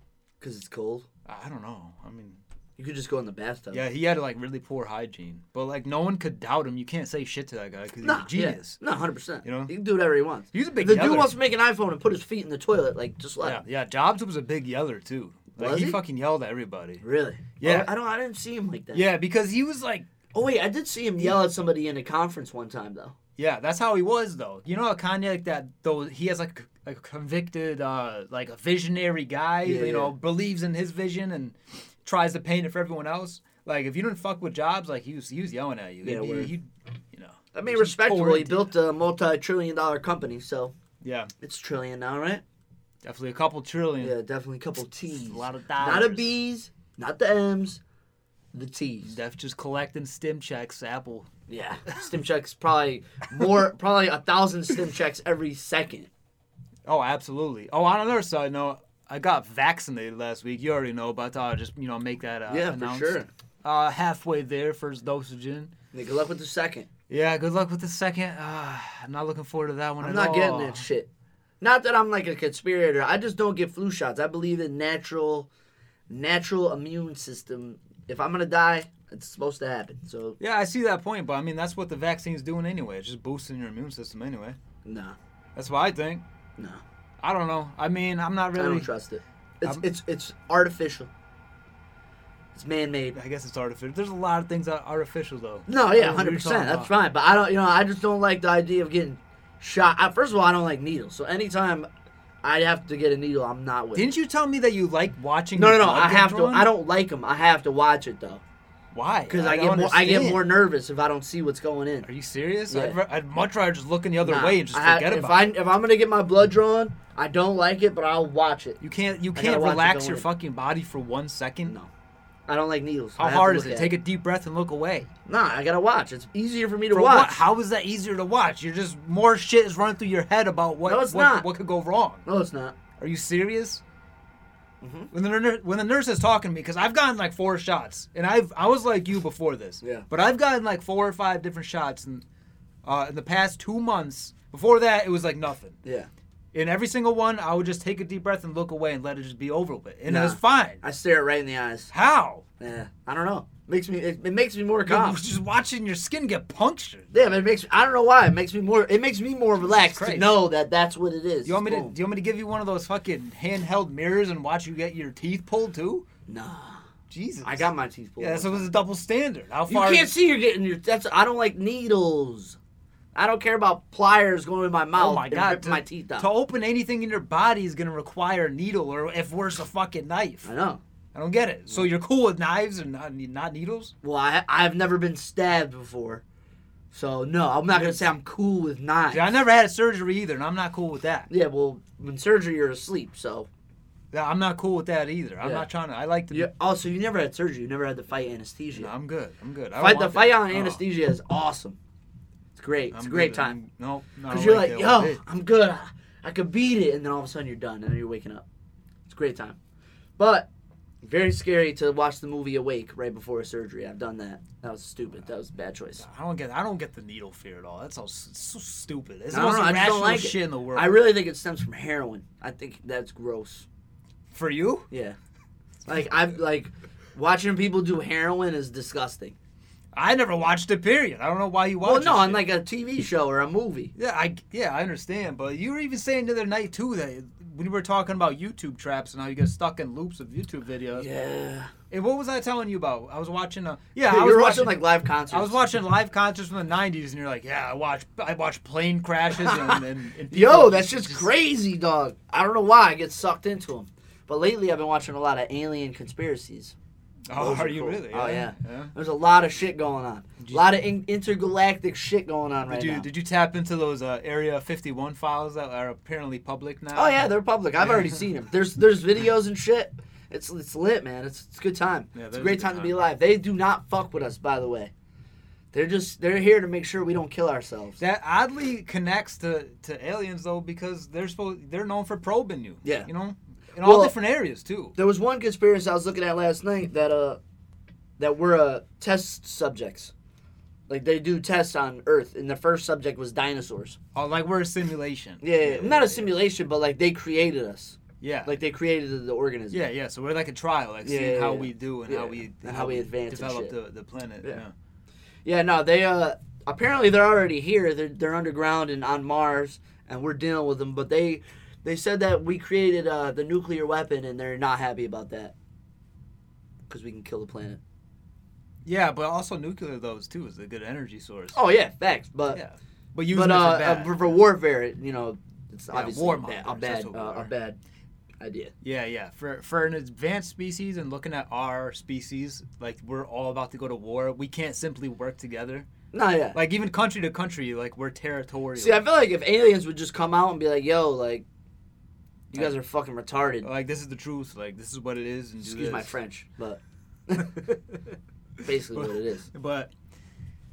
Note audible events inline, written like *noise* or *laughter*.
Cause it's cold. I I don't know. I mean, You could just go in the bathtub. yeah, he had like really poor hygiene, but like no one could doubt him. You can't say shit to that guy because he's Nah, a genius. Yeah. No, hundred percent. You know? he can do whatever he wants. He was a If big the yeller. dude wants to make an iPhone and put his feet in the toilet, like just let yeah, him. yeah. Jobs was a big yeller too. Like Was he, he? fucking yelled at everybody. Really? Yeah. Oh, I don't. I didn't see him like that. Yeah, because he was like, Oh wait, I did see him yell at somebody in a conference one time though. yeah, that's how he was though. You know how Kanye like that though? He has like a convicted, uh like a visionary guy. Yeah, you know, yeah. believes in his vision and tries to paint it for everyone else. Like if you didn't fuck with Jobs, like he was he was yelling at you. Yeah, he, word. he, you know. I mean, He's respectable, pouring he tea. built a multi-trillion-dollar company, so Yeah, it's trillion now, right? definitely a couple trillion. Yeah, definitely a couple T's. A lot of dollars. Not a B's, not the M's, the T's. Def just collecting stim checks. Apple. Yeah, stim checks probably more, probably a thousand stim checks every second. Oh, absolutely. Oh, on another side note, I got vaccinated last week. You already know, but I thought I'd just you know make that uh, Yeah, for announced. sure. Uh, halfway there, first dosage in. Good luck with the second. Yeah, good luck with the second. Uh, I'm not looking forward to that one. I'm at not getting all. that shit. Not that I'm like a conspirator. I just don't get flu shots. I believe in natural, natural immune system. If I'm gonna die, it's supposed to happen. So Yeah, I see that point, but I mean that's what the vaccine's doing anyway. It's just boosting your immune system anyway. nah, That's what I think. nah, I don't know. I mean, I'm not I really. don't trust it. It's I'm- it's it's artificial. It's man-made. I guess it's artificial. There's a lot of things that are artificial though. No, yeah, I don't know what hundred you're talking percent. That's about. fine. But I don't, you know, I just don't like the idea of getting shot. I, first of all, I don't like needles. So anytime I have to get a needle, I'm not with. it. Didn't you tell me that you like watching? No, no, your no. blood I get have to. drawn? I don't like them. I have to watch it though, Why? because I, don't get more. I get understand. more nervous if I don't see what's going in. Are you serious? Yeah. I'd, ra- I'd much rather just look in the other Nah, way and just I ha- forget if about I, it. If I'm gonna get my blood drawn, I don't like it, but I'll watch it. You can't you gotta can't watch it relax going your in. fucking body for one second. No. I don't like needles. How hard is it? Take a deep breath and look away. Nah, I gotta watch. It's easier for me to For watch. what? How is that easier to watch? You're just more shit is running through your head about what No, it's what, not. what could go wrong. No, it's not. Are you serious? Mm-hmm. When the nur- when the nurse is talking to me, because I've gotten like four shots, and I've I was like you before this, Yeah. But I've gotten like four or five different shots in, uh, in the past two months. Before that, it was like nothing. Yeah. In every single one, I would just take a deep breath and look away and let it just be over with, and it Nah. was fine. I stare it right in the eyes. How? Yeah. I don't know. Makes me. It, it makes me more God, calm. was *laughs* just watching your skin get punctured. Yeah, but it makes. I don't know why. It makes me more. It makes me more relaxed to Christ. know that that's what it is. You want me to? Boom. Do you want me to give you one of those fucking handheld mirrors and watch you get your teeth pulled too? Nah. Jesus, I got my teeth pulled. Yeah, so it was a double standard. How you far? can't see you're getting your. That's. I don't like needles. I don't care about pliers going in my mouth Oh my and god, ripping to, my teeth out. to open anything in your body is gonna require a needle, or if worse, a fucking knife. I know. I don't get it. So you're cool with knives and not, not needles? Well, I, I've never been stabbed before, so no, I'm not gonna say I'm cool with knives. See, I never had a surgery either, and I'm not cool with that. Yeah, well, in surgery you're asleep, so Yeah, I'm not cool with that either. I'm Yeah. not trying to. I like to. you also you never had surgery. You never had to fight anesthesia. No, I'm good. I'm good. I fight don't the want fight that. on No, anesthesia is awesome. It's great. It's I'm a great good. time I'm- No, no. I because don't you're like, that one yo, bit. I'm good. I, I could beat it, and then all of a sudden you're done, and then you're waking up. It's a great time, but very scary to watch the movie Awake right before a surgery. I've done that. That was stupid. That was a bad choice. I don't get. I don't get the needle fear at all. That's all s- so stupid. It's I the don't most know, I just don't irrational like it. shit in the world. I really think it stems from heroin. I think that's gross. For you? Yeah, *laughs* like I've like watching people do heroin is disgusting. I never watched it. Period. I don't know why you watch. Well, no, this on shit. like a TV show or a movie. Yeah, I yeah I understand, but you were even saying the other night too that when we were talking about YouTube traps and how you get stuck in loops of YouTube videos. Yeah, And what was I telling you about? I was watching a yeah. Dude, I was you're watching, like live concerts. I was watching live concerts from the '90s, and you're like, yeah, I watch I watch plane crashes and, and, *laughs* and Yo, people that's just, crazy, dog. I don't know why I get sucked into them. But lately, I've been watching a lot of alien conspiracies. Oh, Those are are you cool. really? Oh, There's a lot of shit going on. A lot of in- intergalactic shit going on right Did you now. did you tap into those uh, Area 51 files that are apparently public now? Oh yeah, they're public. I've already seen them. There's there's videos and shit. It's it's lit, man. It's it's a good time. Yeah, it's that a is great a good time, to be time. alive. They do not fuck with us, by the way. They're just they're here to make sure we don't kill ourselves. That oddly connects to, to aliens though because they're supposed they're known for probing you. Yeah. You know, in all Well- different areas too. There was one conspiracy I was looking at last night that uh that were uh test subjects. Like they do tests on Earth, and the first subject was dinosaurs. Oh, like we're a simulation. Yeah, yeah, yeah. not a simulation, but like they created us. Yeah. Like they created the organism. yeah, yeah. So we're like a trial, like Yeah, seeing yeah, how yeah. we do and how Yeah. we And how we advance and develop shit. the, the planet. Yeah. Yeah. Yeah, no, they uh apparently they're already here. They're they're underground and on Mars, and we're dealing with them. But they they said that we created uh, the nuclear weapon, and they're not happy about that because we can kill the planet. Yeah, but also nuclear those too is a good energy source. Oh yeah, facts. But yeah. But using but it uh, for uh, bad. for, for warfare, it- you know, it's Yeah, obviously war a bad, a mongers, that's bad, what we uh, a are. bad idea. Yeah, yeah. For for an advanced species and looking at our species, like we're all about to go to war. We can't simply work together. No, yeah. Like even country to country, like we're territorial. See, I feel like if aliens would just come out and be like, "Yo, like, you guys are fucking retarded." like this is the truth. Like this is what it is. And Oh, do Excuse my this. *laughs* French, but but, basically what it is.